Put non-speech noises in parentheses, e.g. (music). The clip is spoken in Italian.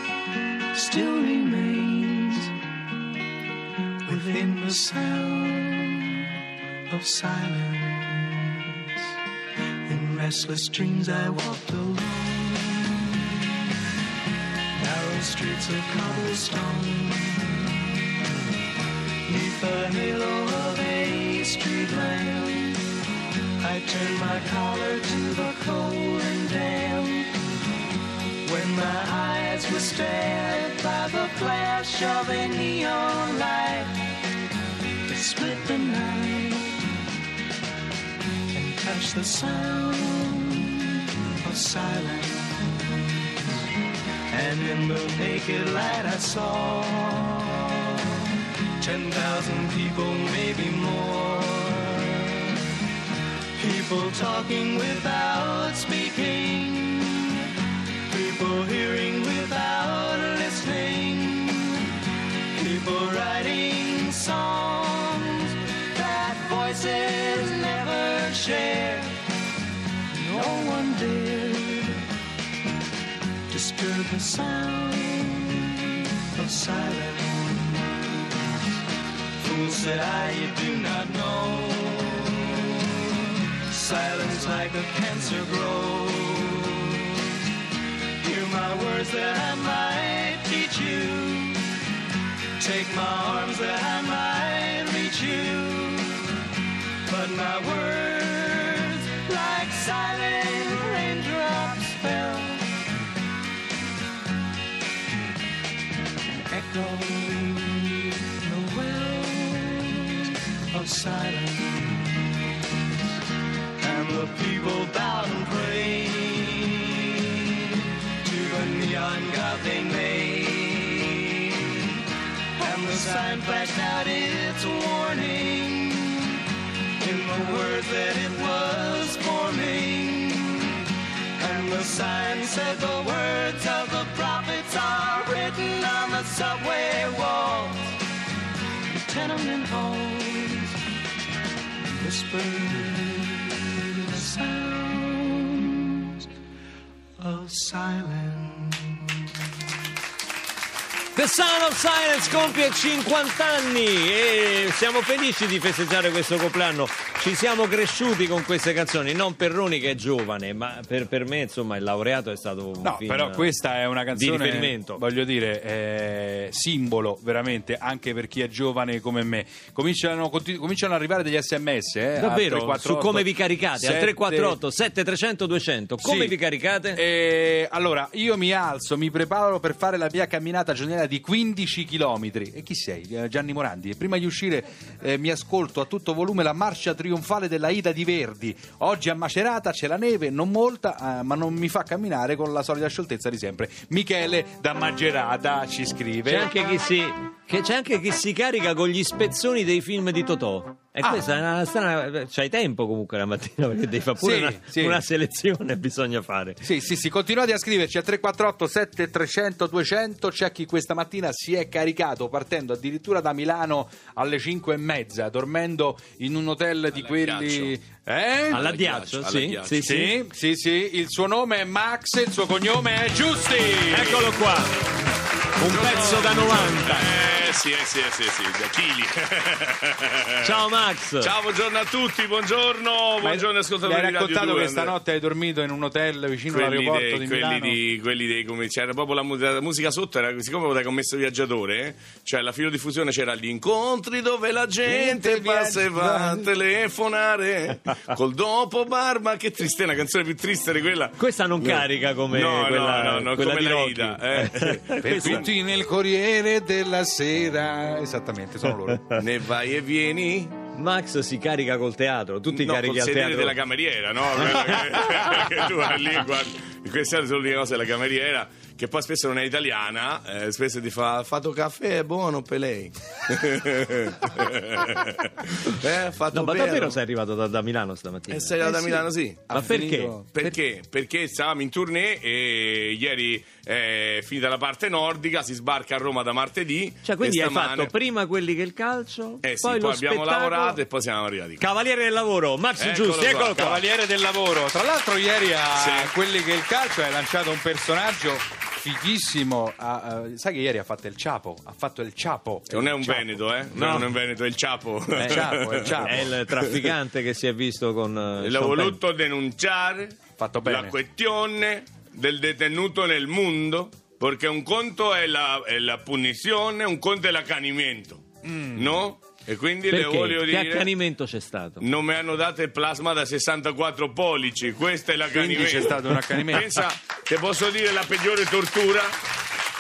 still remains within the sound of silence. In restless dreams, I walked alone, narrow streets of cobblestone, neath the halo of a street lamp. I turned my collar to the cold and damp. When my eyes were stared by the flash of a neon light that the night and touched the sound of silence. And in the naked light I saw ten thousand people, maybe more. People talking without speaking. Sound of silence. Fool said I, you do not know. Silence like a cancer grows. Hear my words that I might teach you. Take my arms that I might reach you. But my words, like silent the of silence. And the people bowed and prayed to the neon god they made. And the sign flashed out its warning in the words that it was forming. And the sign said the words of the prophets are written on the subway walls, tenement halls, whispered the sounds of silence. The Sound of Silence compie 50 anni e siamo felici di festeggiare questo compleanno. Ci siamo cresciuti con queste canzoni, non per Roni che è giovane, ma per, per me insomma il laureato è stato un No, film però questa è una canzone, di riferimento. voglio dire, eh, simbolo veramente anche per chi è giovane come me. Cominciano, continu- cominciano ad arrivare degli sms, eh, Davvero? 348 Su come vi caricate? Al 7 348 7300 200. Come vi caricate? Eh, allora, io mi alzo, mi preparo per fare la mia camminata giornaliera di 15 km. E chi sei? Eh, Gianni Morandi. E prima di uscire eh, mi ascolto a tutto volume la marcia trionfale della Ida di Verdi. Oggi a Macerata c'è la neve, non molta, eh, ma non mi fa camminare con la solita scioltezza di sempre. Michele da Macerata ci scrive. C'è anche chi si, c'è anche chi si carica con gli spezzoni dei film di Totò. E Ah. questa è una strana. C'hai tempo comunque la mattina perché devi fare pure Sì, una, sì. una selezione, (laughs) bisogna fare. Sì, sì, sì, continuate a scriverci al 348 7300 200. C'è chi questa mattina si è caricato partendo addirittura da Milano alle 5 e mezza, dormendo in un hotel di quelli. Eh? All'addiaccio, Alla sì, sì. Sì, sì, sì, il suo nome è Max, il suo cognome è Giusti. Eccolo qua. Un pezzo da 90. Eh sì, eh sì, eh sì, sì, da chili. (laughs) Ciao Max. Ciao, buongiorno a tutti, buongiorno, buongiorno Mi ascoltatori hai di Radio raccontato 2, che stanotte hai dormito in un hotel vicino quelli, all'aeroporto dei, di quelli, Milano. di, quelli dei come c'era proprio la, mu- la musica sotto era siccome avevo commesso viaggiatore eh, cioè la filodiffusione c'era gli incontri dove la gente passa e va a telefonare (laughs) col dopo barba che triste una canzone più triste di quella Questa non carica come no, quella, no, no, no, quella come di la. Ida, eh. (laughs) Per tutti nel Corriere della Sera. Esattamente, sono loro. (laughs) ne vai e vieni Max si carica col teatro, tu ti no, carichi al teatro. della cameriera no? (laughs) Che, (laughs) che tu vai lì guardi queste sono l'unica cosa della cameriera che poi spesso non è italiana eh, spesso ti fa fatto caffè è buono per lei (laughs) eh, fatto No, ma vero. davvero sei arrivato da, da Milano stamattina? Eh, sei arrivato da Milano sì Ma perché? perché? Perché stavamo in tournée e ieri è finita la parte nordica, si sbarca a Roma da martedì. Cioè, quindi hai stamane- fatto prima quelli che il calcio, Eh sì, poi, poi, lo abbiamo spettacolo. lavorato e poi siamo arrivati. Cavaliere del lavoro, Max Eccolo Giusti, eccolo qua. Cavaliere del lavoro. Tra l'altro, ieri a Sì. quelli che il calcio hai lanciato un personaggio fighissimo. a- a- sai che ieri ha fatto il Ciapo? Ha fatto il Ciapo. Non è un Ciapo. Veneto, eh? No. Non è un Veneto, è il Ciapo. È il Ciapo, è il Ciapo. È il trafficante che si è visto con eh, L'ho voluto denunciare Fatto bene. la questione del detenuto nel mondo, perché un conto è la, è la punizione, un conto è l'accanimento, no? E quindi le Perché? voglio Che dire... accanimento c'è stato? Non mi hanno dato il plasma da 64 pollici, questo è l'accanimento. Quindi c'è stato un accanimento. Pensa, te posso dire la peggiore tortura.